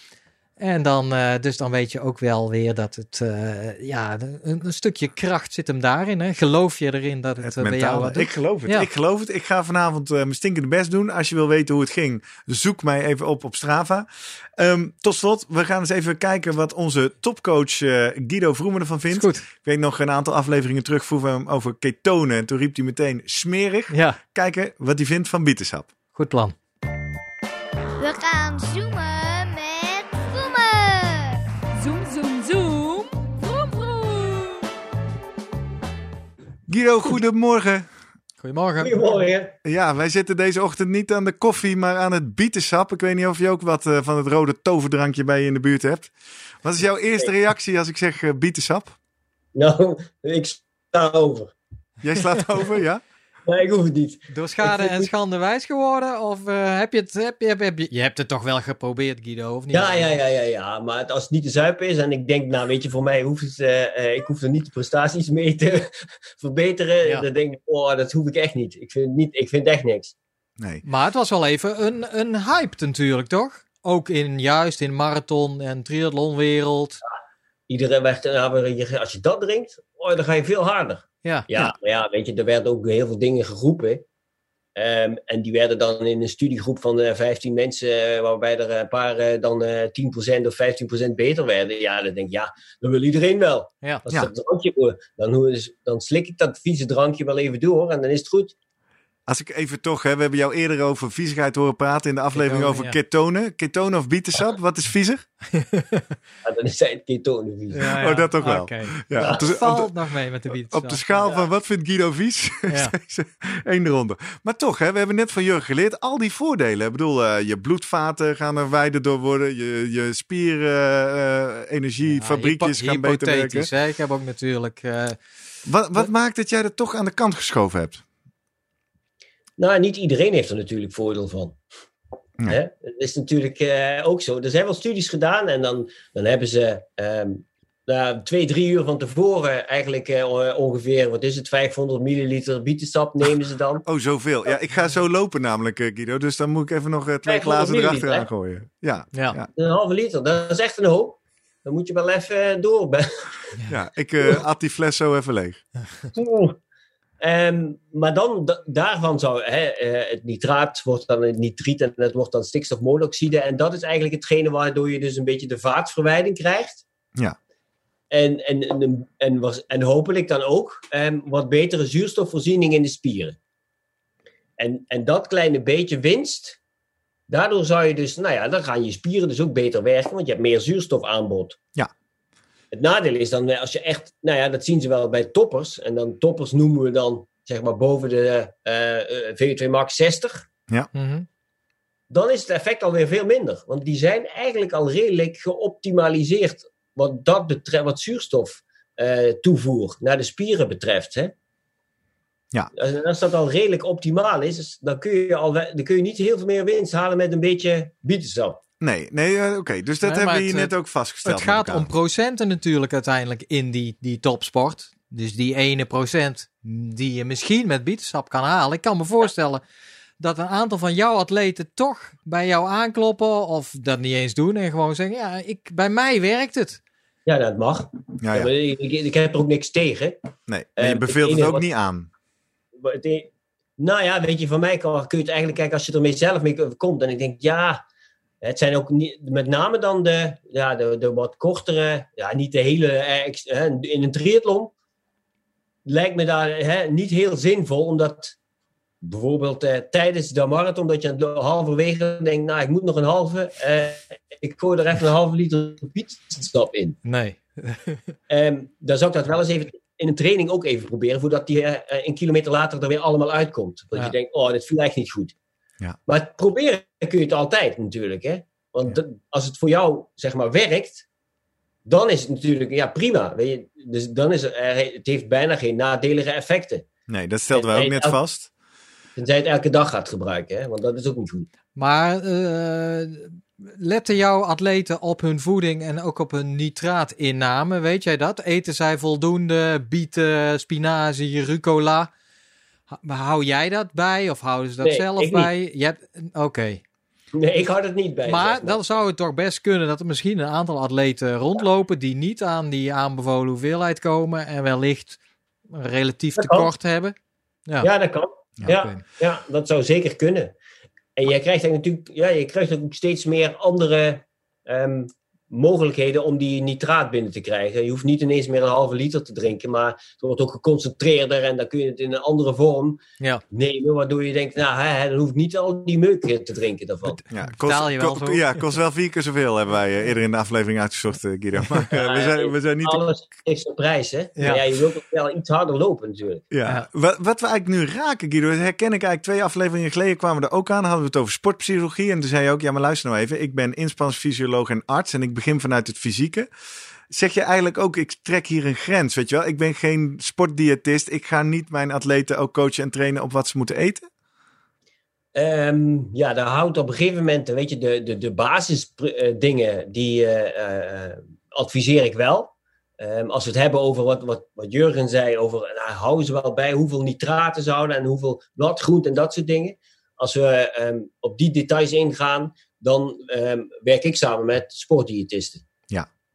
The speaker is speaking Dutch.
En dan, eh, dus dan weet je ook wel weer dat het, eh, ja, een, een stukje kracht zit hem daarin. Hè? Geloof je erin dat het, Het eh, bij jou wat doet? Ik geloof het. Ja. Ik geloof het. Ik ga vanavond mijn stinkende best doen. Als je wil weten hoe het ging, zoek mij even op op Strava. Ehm, tot slot, we gaan eens even kijken wat onze topcoach eh, Guido Vroemen ervan vindt. goed. Ik weet nog een aantal afleveringen terug vroegen we hem over ketonen. En toen riep hij meteen smerig. Ja, Kijken wat hij vindt van bietensap. goed plan. We gaan zoomen Guido, goedemorgen. Goedemorgen. Goedemorgen. Ja, wij zitten deze ochtend niet aan de koffie, maar aan het bietensap. Ik weet niet of je ook wat eh, van het rode toverdrankje bij je in de buurt hebt. Wat is jouw eerste reactie als ik zeg eh, bietensap? Nou, ik sta over. Jij slaat over, ja? Nee, ik hoef het niet. Door schade en schande wijs geworden? Of eh, heb je het... Heb je, heb, heb je, je hebt het toch wel geprobeerd, Guido, of niet? Ja, ja, ja, ja, ja. Maar het- als het niet te zuipen is en ik denk, nou weet je, voor mij hoeft het, eh, eh, ik hoef er niet de prestaties mee te verbeteren. Ja. Dan denk ik, oh, dat hoef ik echt niet. Ik vind, niet, ik vind echt niks. Nee. Maar het was wel even een, een hype natuurlijk, toch? Ook in, juist in marathon- en triathlonwereld. Iedereen werd, ja, je- als je dat drinkt, oh, dan ga je veel harder. Ja. Ja, maar ja, weet je, er werden ook heel veel dingen geroepen. Ehm, en die werden dan in een studiegroep van eh 15 mensen, eh, waarbij er een paar eh, dan eh 10% of 15% beter werden. Ja, dan denk ik, ja, dat wil iedereen wel. Ja. Als Ja. dat drankje, dan, dan slik ik dat vieze drankje wel even door en dan is het goed. Als ik even toch, hè, we hebben jou eerder over viezigheid horen praten in de aflevering over ja. ketonen. Ketonen of bietensap, wat is viezer? Ja, dan is het ketonen vies. Ja, Oh, dat toch wel. Ja, op, de, op, Valt nog mee met de bieten. op de schaal van wat vindt Guido vies? Ja. Eén ronde. Maar toch, hè, we hebben net van Jurgen geleerd, al die voordelen. Ik bedoel, eh, je bloedvaten gaan er wijder door worden. Je, je spierenergiefabriekjes Ja, gaan beter werken. hè. Ik heb ook natuurlijk... eh, Wat, wat maakt dat jij dat toch aan de kant geschoven hebt? Nou, niet iedereen heeft er natuurlijk voordeel van. Nee. Hè? Het is natuurlijk eh, ook zo. Er zijn wel studies gedaan en dan, dan hebben ze ehm, nou, twee, drie uur van tevoren eigenlijk eh, ongeveer, wat is het, 500 milliliter bietensap nemen ze dan. Oh, zoveel. Ja, ik ga zo lopen namelijk, eh, Guido. Dus dan moet ik even nog twee 500 glazen erachteraan hè? gooien. Ja, Ja. ja. Een halve liter, dat is echt een hoop. Dan moet je wel even door. ja. Ik eh at die fles zo even leeg. Ehm, maar dan, da- daarvan zou hè, eh, het nitraat wordt dan het nitriet en het wordt dan stikstofmonoxide. En dat is eigenlijk hetgene waardoor je dus een beetje de vaatverwijding krijgt. Ja. En, en, en, en, was- en hopelijk dan ook ehm, wat betere zuurstofvoorziening in de spieren. En, en dat kleine beetje winst, daardoor zou je dus, nou ja, dan gaan je spieren dus ook beter werken, want je hebt meer zuurstofaanbod. Ja. Het nadeel is dan, eh, als je echt, nou ja, dat zien ze wel bij toppers. En dan toppers noemen we dan, zeg maar, boven de eh, eh, VO2 max 60. mhm. Dan is het effect alweer veel minder. Want die zijn eigenlijk al redelijk geoptimaliseerd wat dat betreft, wat zuurstof eh, toevoer naar de spieren betreft. Hè? Ja. Als dat al redelijk optimaal is, dan kun je, al, dan kun je niet heel veel meer winst halen met een beetje bietensap. Nee, nee eh, oké. Dus dat Nee, hebben we hier het, net ook vastgesteld. Het gaat om procenten natuurlijk uiteindelijk in die, die topsport. Dus die ene procent die je misschien met bietensap kan halen. Ik kan me voorstellen dat een aantal van jouw atleten toch bij jou aankloppen of dat niet eens doen en gewoon zeggen, ja, ik, bij mij werkt het. Ja, dat mag. Ja, Ik, ik, ik heb er ook niks tegen. Nee, Eh, en je het beveelt het ook wat- niet aan. Het e- Nou ja, weet je, van mij kan, kun je het eigenlijk kijken als je ermee zelf mee komt. En ik denk, ja, het zijn ook niet, met name dan de, ja, de, de wat kortere, ja, niet de hele, eh, hè, in een triathlon lijkt me daar hè, niet heel zinvol, omdat bijvoorbeeld eh, tijdens de marathon, dat je aan halverwege denkt, nou, ik moet nog een halve, eh, ik gooi er even een halve liter pietstap in. Nee. Ehm, dan zou ik dat wel eens even in een training ook even proberen, voordat die eh, een kilometer later er weer allemaal uitkomt. Dat Ja. je denkt, oh, dit viel echt niet goed. Ja. Maar het proberen kun je het altijd natuurlijk. Hè? Want als het voor jou, zeg maar, werkt, dan is het natuurlijk, ja, prima. Weet je? Dus dan is er, er- het heeft bijna geen nadelige effecten. Nee, dat stelden wij ook net elk- vast. Tenzij je het elke dag gaat gebruiken, hè? want dat is ook niet goed. Maar eh, letten jouw atleten op hun voeding en ook op hun nitraatinname? Weet jij dat? Eten zij voldoende bieten, spinazie, rucola? Hou jij dat bij of houden ze dat Nee, zelf bij? Oké. Nee, ik houd het niet bij. Maar zeg dan zou het toch best kunnen dat er misschien een aantal atleten rondlopen die niet aan die aanbevolen hoeveelheid komen en wellicht een relatief Dat kan. tekort hebben. Ja, Ja, dat kan. Ja, ja, dat zou zeker kunnen. En jij krijgt dan natuurlijk, ja, je krijgt ook steeds meer andere ehm, mogelijkheden om die nitraat binnen te krijgen. Je hoeft niet ineens meer een halve liter te drinken, maar het wordt ook geconcentreerder en dan kun je het in een andere vorm Ja. nemen, waardoor je denkt, nou, hè, dan hoef ik niet al die meuk te drinken daarvan. Ja, je wel ko- ja, kost wel vier keer zoveel, hebben wij eh, eerder in de aflevering uitgezocht, eh, Guido. Maar eh, we, zijn, we zijn niet... Alles heeft zijn prijs, hè? Maar ja, je wilt ook wel iets harder lopen natuurlijk. Ja. Ja. Wat, wat we eigenlijk nu raken, Guido, herken ik eigenlijk twee afleveringen geleden kwamen we er ook aan. Hadden we het over sportpsychologie. En toen zei je ook, ja, maar luister nou even. Ik ben inspanningsfysioloog en arts. En ik begin vanuit het fysieke. Zeg je eigenlijk ook, ik trek hier een grens, weet je wel? Ik ben geen sportdiëtist. Ik ga niet mijn atleten ook coachen en trainen op wat ze moeten eten. Ehm, ja, daar houdt op een gegeven moment, weet je, de, de, de basisdingen, die eh, eh, adviseer ik wel. Ehm, als we het hebben over wat, wat, wat Jurgen zei, over nou, houden ze wel bij hoeveel nitraten zouden en hoeveel bladgroente en dat soort dingen. Als we ehm, op die details ingaan, dan werk ik samen met sportdiëtisten. Ja.